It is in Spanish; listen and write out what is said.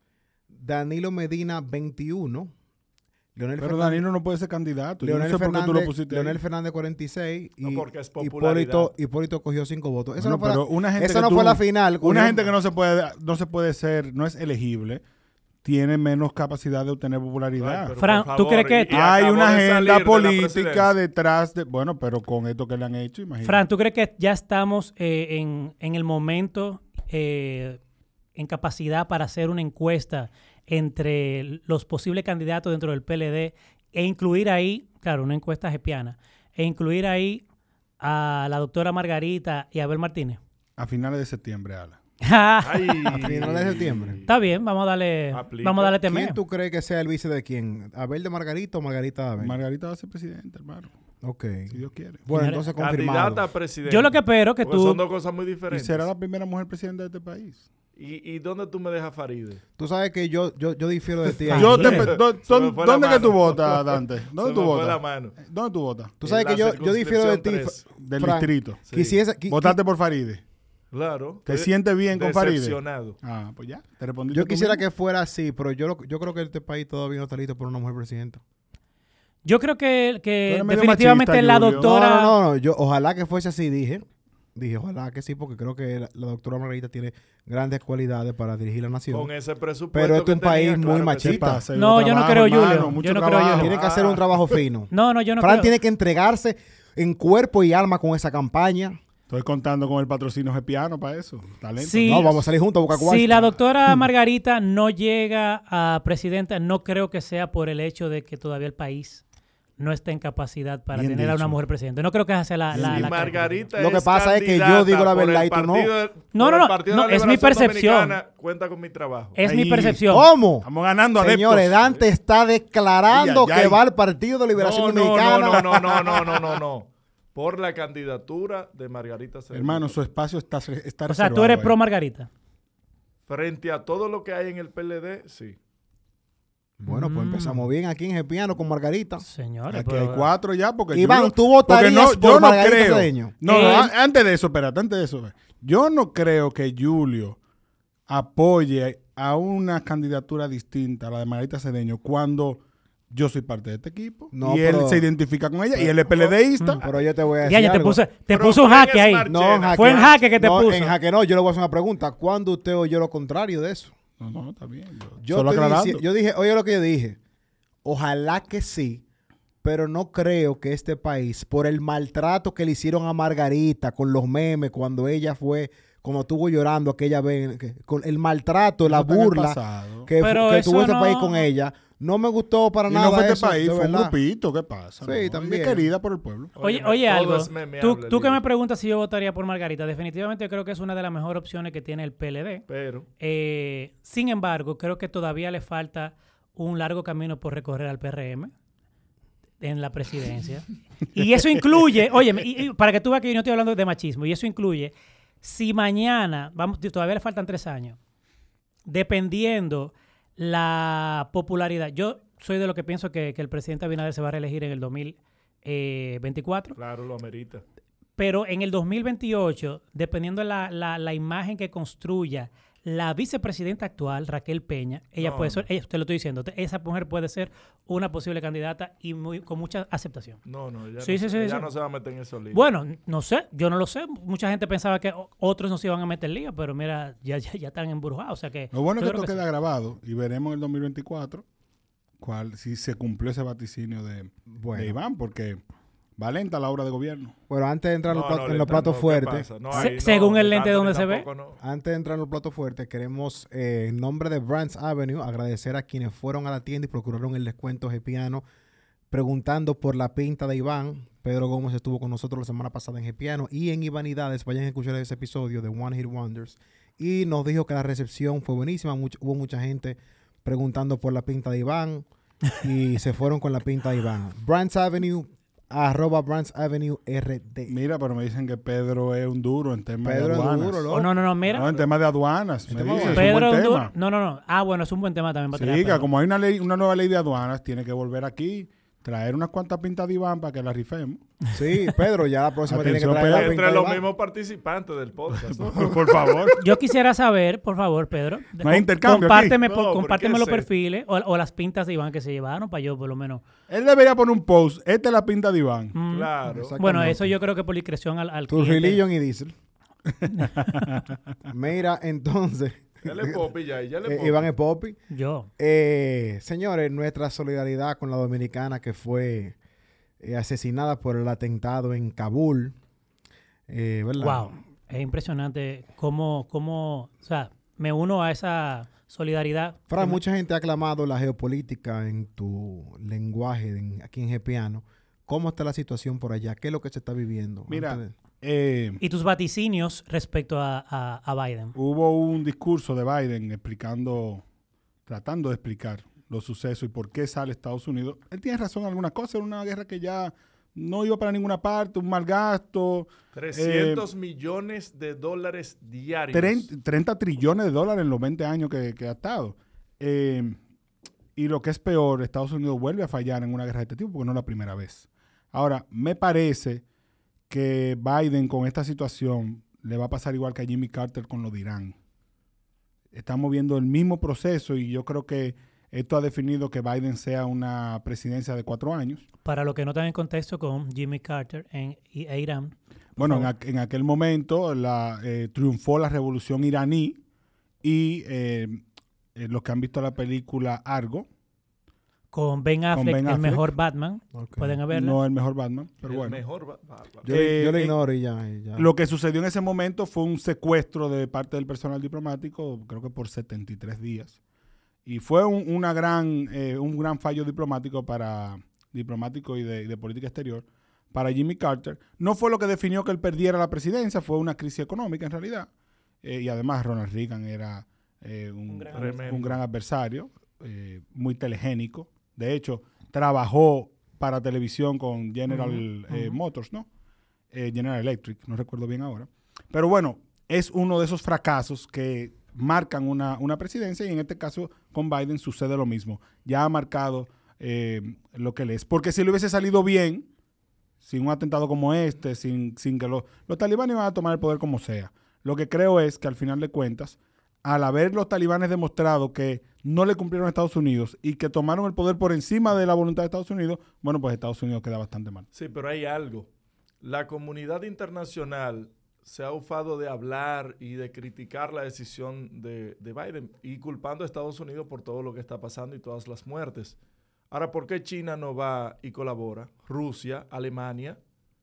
Danilo Medina 21, Leonel Pero Fernández- Danilo no puede ser candidato. Yo Leonel, no sé por qué Fernández, tú lo pusiste. ahí. Leonel Fernández 46 y No, porque es popularidad. Hipólito, Hipólito cogió 5 votos. Esa Bueno, no fue, la, pero una gente esa que no tú- fue la final. Una gente que no se puede, no se puede ser, no es elegible, tiene menos capacidad de obtener popularidad. Fran, ¿tú crees que esto- Hay una agenda política de... detrás de. Bueno, pero con esto que le han hecho, imagínate. Fran, ¿tú crees que ya estamos eh, en, en el momento eh, en capacidad para hacer una encuesta entre los posibles candidatos dentro del PLD e incluir ahí, claro, una encuesta jepiana, e incluir ahí a la doctora Margarita y a Abel Martínez? A finales de septiembre, Ala. A finales de septiembre. Está bien, vamos a darle, Aplica. vamos a darle este ¿Quién temeo. tú crees que sea el vice de quién? ¿Abel de Margarita o Margarita de Abel? Margarita va a ser presidenta, hermano. ok. Si Dios quiere. Bueno, Señores, entonces confirmado. Candidata a presidente. Yo lo que espero que Porque tú Son dos cosas muy Y diferentes. será la primera mujer presidenta de este país. ¿Y, y dónde tú me dejas Faride? Tú sabes que yo, yo, yo difiero de ti. ahí. Yo sí. te, pe- do- Se do- me fue la ¿Dónde que mano. tú votas, Dante? ¿Dónde Se tú me fue la votas? Eh, mano. ¿Dónde tú votas? Tú sabes En que la yo, yo difiero de ti. circunscripción Fra- Del Frank, distrito. Sí. Quisiese, qui- ¿Votaste por Faride? Claro. ¿Te Estoy sientes bien con Faride? Decepcionado. Ah, pues ya. Te respondiste yo tú quisiera mismo. que fuera así, pero yo, lo- yo creo que este país todavía no está listo por una mujer presidenta. Yo creo que, que Tú eres medio definitivamente machista, la Julio. No, doctora. no, no, no, Yo, ojalá que fuese así, dije. Dije, ojalá que sí, porque creo que la, la doctora Margarita tiene grandes cualidades para dirigir la nación. Con ese presupuesto. Pero este que es un país tenía, muy claro que ¿Qué machista. pasa? No, yo no creo, Julio. mucho Yo no creo, trabajo. Julio. Tiene que hacer un trabajo fino. No, no, yo no Fran creo. tiene que entregarse en cuerpo y alma con esa campaña. Estoy contando con el patrocinio Gepiano para eso. Talento. Sí. No, vamos a salir juntos a buscar Si Kowalski. la doctora Margarita no llega a presidenta, no creo que sea por el hecho de que todavía el país no está en capacidad para Bien tener a una dicho. mujer presidenta. No creo que sea la, la, Y la Margarita Lo que pasa es que yo candidata digo la por el verdad y tú no. partido de- No, por no, el no, Partido no, de la es mi Liberación percepción. Dominicana, Cuenta con mi trabajo. Es mi Ahí. percepción. ¿Cómo? Estamos ganando adeptos. Señores, Dante está declarando Ay, ay, que ay. va al Partido de Liberación no, no, Dominicana. no, no, no, no, no, no, no. Por la candidatura de Margarita Cedeño. Hermano, su espacio está, re- está O sea, tú reservado eres eh. ahí. pro Margarita. Frente a todo lo que hay en el PLD, sí. Bueno, pues empezamos bien aquí en Gepiano con Margarita. Mm. Señores, Aquí Mm, pero- hay cuatro ya porque Iván, yo- ¿tú votarías porque por Margarita Cedeño? No, Eh. no, an- antes de eso, espérate, antes de eso. Yo no creo que Julio apoye a una candidatura distinta a la de Margarita Cedeño cuando yo soy parte de este equipo No, y pero- Mm. él se identifica con ella y él es PLDista. Pero yo te voy a decir ya, ya te algo. puse, te Pero puso un Frank jaque es ahí. Marchena. No, en jaque. Fue en jaque que te No, puso. En jaque no, yo le voy a hacer una pregunta. ¿Cuándo usted oyó lo contrario de eso? No, no, está bien. Yo, Yo, solo estoy aclarando. dici- yo dije, oye lo que yo dije. Ojalá que sí, pero no creo que este país, por el maltrato que le hicieron a Margarita con los memes cuando ella fue, cuando estuvo llorando aquella vez, que- con el maltrato, la No está en el burla pasado. que, fu- Pero que eso tuvo este no- país con ella, no me gustó para Y nada. no fue este eso, país, de fue un verdad. grupito, ¿qué pasa? Sí, No, es también. querida por el pueblo. Oye, Óyeme, oye todo algo. es memeable, Tú, tú que Lili. me preguntas si yo votaría por Margarita, definitivamente creo que es una de las mejores opciones que tiene el PLD. Pero Eh, sin embargo, creo que todavía le falta un largo camino por recorrer al PRM en la presidencia. Y eso incluye, oye, para que tú veas que yo no estoy hablando de machismo, y eso incluye, si mañana, vamos, todavía le faltan tres años, dependiendo la popularidad, yo soy de lo que pienso que, que el presidente Abinader se va a reelegir en el eh, 2024. claro, lo amerita. Pero en el 2028, dependiendo la, la, la imagen que construya la vicepresidenta actual, Raquel Peña, ella No. puede ser, ella- te lo estoy diciendo, te- esa mujer puede ser una posible candidata y muy, con mucha aceptación. No, no, ya, Sí, no, sí, se- sí, ella sí. no se va a meter en esos líos. Bueno, n- no sé, yo no lo sé. Mucha gente pensaba que o- otros no se iban a meter liga, pero mira, ya, ya, ya están embrujados. O sea que. Lo bueno es yo que creo esto que queda sí. grabado y veremos en el 2024 cuál, si se cumplió ese vaticinio de, de Bueno. Iván, porque va lenta la obra de gobierno. Bueno, antes de entrar en los No, platos- no, en los Letán, platos no, ¿qué fuertes, Ah, pasa? No, Se- ahí no, según el Letán lente donde se ve. tampoco no. Antes de entrar en los platos fuertes, queremos, eh, en nombre de Brands Avenue, agradecer a quienes fueron a la tienda y procuraron el descuento de Piano, preguntando por la pinta de Iván. Pedro Gómez estuvo con nosotros la semana pasada en Gepiano y en Ivanidades. Vayan a escuchar ese episodio de One Hit Wonders. Y nos dijo que la recepción fue buenísima. much- hubo mucha gente preguntando por la pinta de Iván y se fueron con la pinta de Iván. Brands Avenue, arroba Brands Avenue RD. Mira, pero me dicen que Pedro es un duro en temas de Pedro es aduanas. duro, Oh, no, no, no, mira. No, en temas de aduanas. me tema de dicen, es un Pedro buen Hondur- tema. No, no, no. Ah, bueno, es un buen tema también. para Sí, traer, que pero- como hay una ley, una nueva ley de aduanas, tiene que volver aquí, traer unas cuantas pintas de Iván para que la rifemos. Sí, Pedro, ya la próxima tiene que Atención, traer la Pedro. pinta Entre de los Iván. mismos participantes del podcast. ¿no? Por favor. Yo quisiera saber, por favor, Pedro. No hay com- intercambio Compárteme, aquí. por- No, ¿por qué compárteme los hacer? perfiles o, o las pintas de Iván que se llevaron para yo, por lo menos. Él debería poner un post. Esta es la pinta de Iván. Mm. Claro. Exacto. Bueno, eso yo creo que por discreción al, al Tu cliente. religion y diésel. Mira, entonces, Él es Poppy ya, ya le eh, Iván es Poppy. Yo. Eh, señores, nuestra solidaridad con la dominicana que fue eh, asesinada por el atentado en Kabul. Eh, ¿verdad? Wow. Es impresionante cómo, cómo, o sea, me uno a esa solidaridad. Fran, Que me- mucha gente ha aclamado la geopolítica en tu lenguaje en- aquí en Gepiano. ¿Cómo está la situación por allá? ¿Qué es lo que se está viviendo? Antes Mira, de- eh, Y tus vaticinios respecto a, a- a Biden. hubo un discurso de Biden explicando, tratando de explicar los sucesos y por qué sale Estados Unidos. Él tiene razón en algunas cosas. Era una guerra que ya no iba para ninguna parte, un mal gasto. 300 millones de dólares diarios. 30, trillones de dólares en los 20 años que, que ha estado. Eh, y lo que es peor, Estados Unidos vuelve a fallar en una guerra de este tipo porque no es la primera vez. Ahora, me parece que Biden con esta situación le va a pasar igual que a Jimmy Carter con lo de Irán. Estamos viendo el mismo proceso y yo creo que esto ha definido que Biden sea una presidencia de cuatro años. Para los que no están en contexto con Jimmy Carter en, I- e Irán. Bueno, en, favor. aqu- en aquel momento la, eh, triunfó la revolución iraní y eh, eh, los que han visto la película Argo, Con Ben Affleck, Ben el Affleck. mejor Batman. Ok. Pueden verla. no el mejor Batman, pero El bueno. Mejor va- va- va. yo, Eh, yo lo eh, ignoro y ya. y ya. Lo que sucedió en ese momento fue un secuestro de parte del personal diplomático, creo que por 73 días. Y fue un, una gran, eh, un gran fallo diplomático para diplomático y de, y de política exterior para Jimmy Carter. No fue lo que definió que él perdiera la presidencia, fue una crisis económica en realidad. Eh, y además Ronald Reagan era eh, un, Un gran un- adversario. un gran adversario, eh, muy telegénico. De hecho, trabajó para televisión con General eh, Motors, ¿no? eh, General Electric, no recuerdo bien ahora. Pero bueno, es uno de esos fracasos que marcan una, una presidencia y en este caso con Biden sucede lo mismo. Ya ha marcado eh, lo que le es. Porque si le hubiese salido bien, sin un atentado como este, sin, sin que los, los talibanes van a tomar el poder como sea. Lo que creo es que al final de cuentas, al haber los talibanes demostrado que no le cumplieron a Estados Unidos y que tomaron el poder por encima de la voluntad de Estados Unidos, bueno, pues Estados Unidos queda bastante mal. Sí, pero hay algo. La comunidad internacional se ha ufado de hablar y de criticar la decisión de, de Biden y culpando a Estados Unidos por todo lo que está pasando y todas las muertes. Ahora, ¿por qué China no va y colabora? Rusia, Alemania.